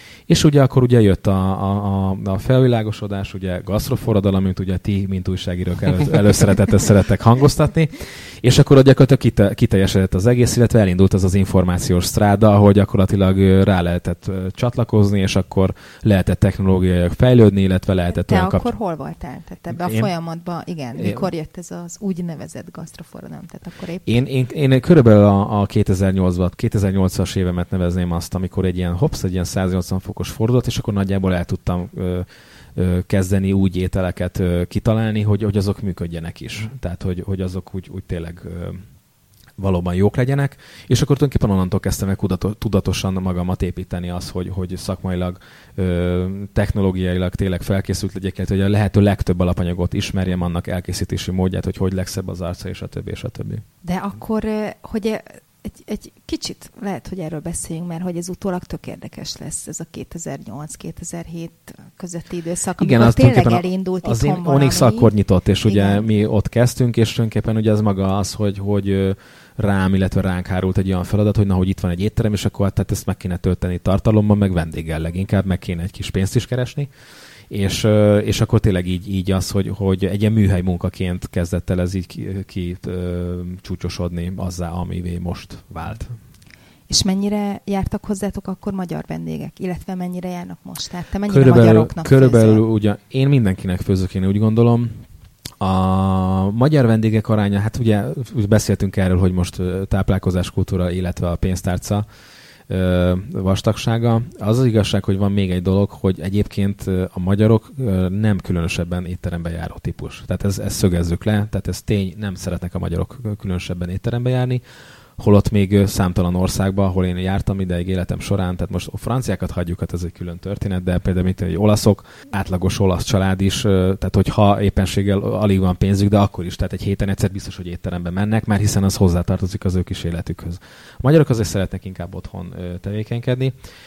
És ugye akkor ugye jött a, a, a, a felvilágosodás, ugye gasztroforradalom, mint ugye ti, mint újságírók elő, előszeretettel szerettek hangoztatni, és akkor gyakorlatilag kite, kiteljesedett az egész, illetve elindult az az információs stráda, ahol gyakorlatilag rá lehetett csatlakozni, és akkor lehetett technológiai fejlődni, illetve lehetett Te olyan akkor kap... hol voltál? Tehát ebbe a Én- folyamatban, igen, Én- mikor jött ez az úgynevezett gasztroforradalom? Tehát akkor épp Én, én, én körülbelül a, a 2008-ban, 2008-as évemet nevezném azt, amikor egy ilyen hops, egy ilyen 180 fokos fordulat, és akkor nagyjából el tudtam ö, ö, kezdeni úgy ételeket ö, kitalálni, hogy, hogy azok működjenek is. Tehát, hogy, hogy azok úgy, úgy tényleg ö, valóban jók legyenek, és akkor tulajdonképpen onnantól kezdtem el kudato- tudatosan magamat építeni az, hogy, hogy szakmailag, ö, technológiailag tényleg felkészült legyek, illetve hogy a lehető legtöbb alapanyagot ismerjem, annak elkészítési módját, hogy hogy legszebb az arca, és a többi, és a többi. De akkor, hogy egy, egy kicsit lehet, hogy erről beszéljünk, mert hogy ez utólag tök érdekes lesz, ez a 2008-2007 közötti időszak, Igen, amikor az tényleg tulajdonképpen elindult Az én. Onyx akkor nyitott, és ugye Igen. mi ott kezdtünk, és tulajdonképpen ugye az maga az, hogy, hogy rám, illetve ránk hárult egy olyan feladat, hogy na, hogy itt van egy étterem, és akkor tehát ezt meg kéne tölteni tartalommal, meg vendéggel leginkább, meg kéne egy kis pénzt is keresni. És, és akkor tényleg így, így az, hogy, hogy egy ilyen műhely munkaként kezdett el ez így ki, ki csúcsosodni azzá, amivé most vált. És mennyire jártak hozzátok akkor magyar vendégek, illetve mennyire járnak most? Tehát te mennyire Körülbelül, magyaroknak körülbelül főzöl? ugye én mindenkinek főzök, én úgy gondolom. A magyar vendégek aránya, hát ugye beszéltünk erről, hogy most táplálkozáskultúra, illetve a pénztárca vastagsága. Az az igazság, hogy van még egy dolog, hogy egyébként a magyarok nem különösebben étterembe járó típus. Tehát ez, ez szögezzük le, tehát ez tény, nem szeretnek a magyarok különösebben étterembe járni holott még számtalan országban, ahol én jártam ideig életem során, tehát most a franciákat hagyjuk, hát ez egy külön történet, de például mint egy olaszok, átlagos olasz család is, tehát hogyha éppenséggel alig van pénzük, de akkor is, tehát egy héten egyszer biztos, hogy étterembe mennek, mert hiszen az hozzátartozik az ő kis életükhöz. A magyarok azért szeretnek inkább otthon tevékenykedni,